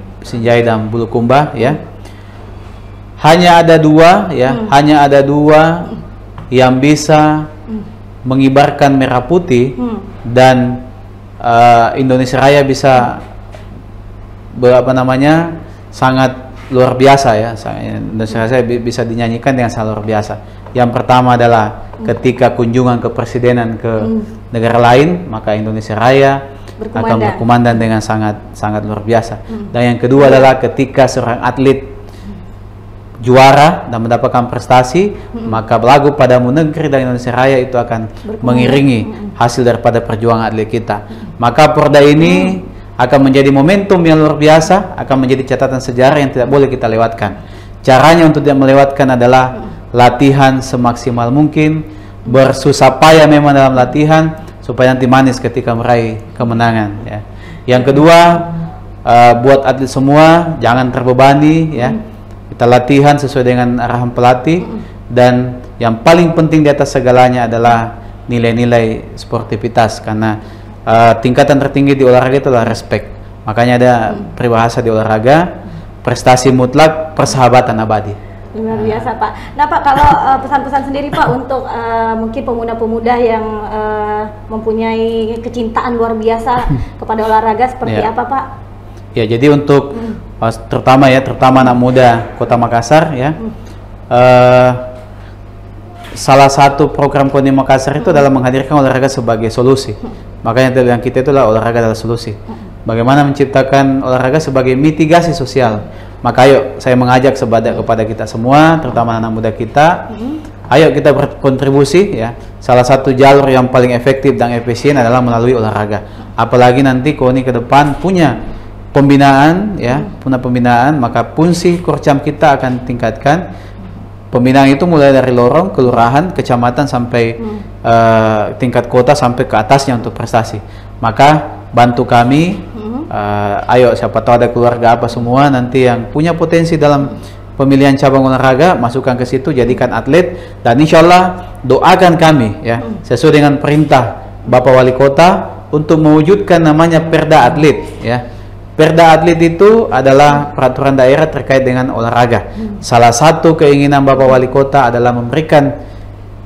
Sinjai dan Bulukumba ya. Hanya ada dua ya, Hmm. hanya ada dua yang bisa mengibarkan merah putih Hmm. dan eh, Indonesia Raya bisa ber- apa namanya sangat luar biasa ya Indonesia Raya bi- bisa dinyanyikan dengan sangat luar biasa yang pertama adalah ketika kunjungan kepresidenan ke negara lain maka Indonesia Raya akan Berkumandang. dengan sangat sangat luar biasa. Dan yang kedua adalah ketika seorang atlet juara dan mendapatkan prestasi, maka lagu padamu negeri dan Indonesia Raya itu akan mengiringi hasil daripada perjuangan atlet kita. Maka Porda ini akan menjadi momentum yang luar biasa, akan menjadi catatan sejarah yang tidak boleh kita lewatkan. Caranya untuk tidak melewatkan adalah latihan semaksimal mungkin, bersusah payah memang dalam latihan supaya nanti manis ketika meraih kemenangan. Ya. Yang kedua, eh, buat atlet semua jangan terbebani ya kita latihan sesuai dengan arahan pelatih dan yang paling penting di atas segalanya adalah nilai-nilai sportivitas karena uh, tingkatan tertinggi di olahraga itu adalah respect makanya ada peribahasa di olahraga prestasi mutlak persahabatan abadi Luar biasa Pak. Nah Pak, kalau eh, pesan-pesan sendiri Pak untuk eh, mungkin pemuda-pemuda yang eh, mempunyai kecintaan luar biasa kepada olahraga seperti Iya. apa Pak? Ya, jadi untuk uh, terutama ya, terutama anak muda Kota Makassar ya. eh, salah satu program KONI Makassar itu adalah menghadirkan olahraga sebagai solusi. Makanya yang kita itu adalah olahraga adalah solusi. Bagaimana menciptakan olahraga sebagai mitigasi sosial. Maka ayo saya mengajak kepada kepada kita semua, terutama anak muda kita, ayo kita berkontribusi ya. Salah satu jalur yang paling efektif dan efisien adalah melalui olahraga. Apalagi nanti KONI ke depan punya pembinaan ya, punya pembinaan, maka fungsi korcam kita akan tingkatkan. Pembinaan itu mulai dari lorong, kelurahan, kecamatan sampai eh, tingkat kota sampai ke atasnya untuk prestasi. Maka bantu kami, eh, ayo siapa tahu ada keluarga apa semua nanti yang punya potensi dalam pemilihan cabang olahraga masukkan ke situ jadikan atlet dan insya Allah doakan kami ya sesuai dengan perintah Bapak Wali Kota untuk mewujudkan namanya Perda Atlet ya. Perda atlet itu adalah peraturan daerah terkait dengan olahraga. Salah satu keinginan Bapak Wali Kota adalah memberikan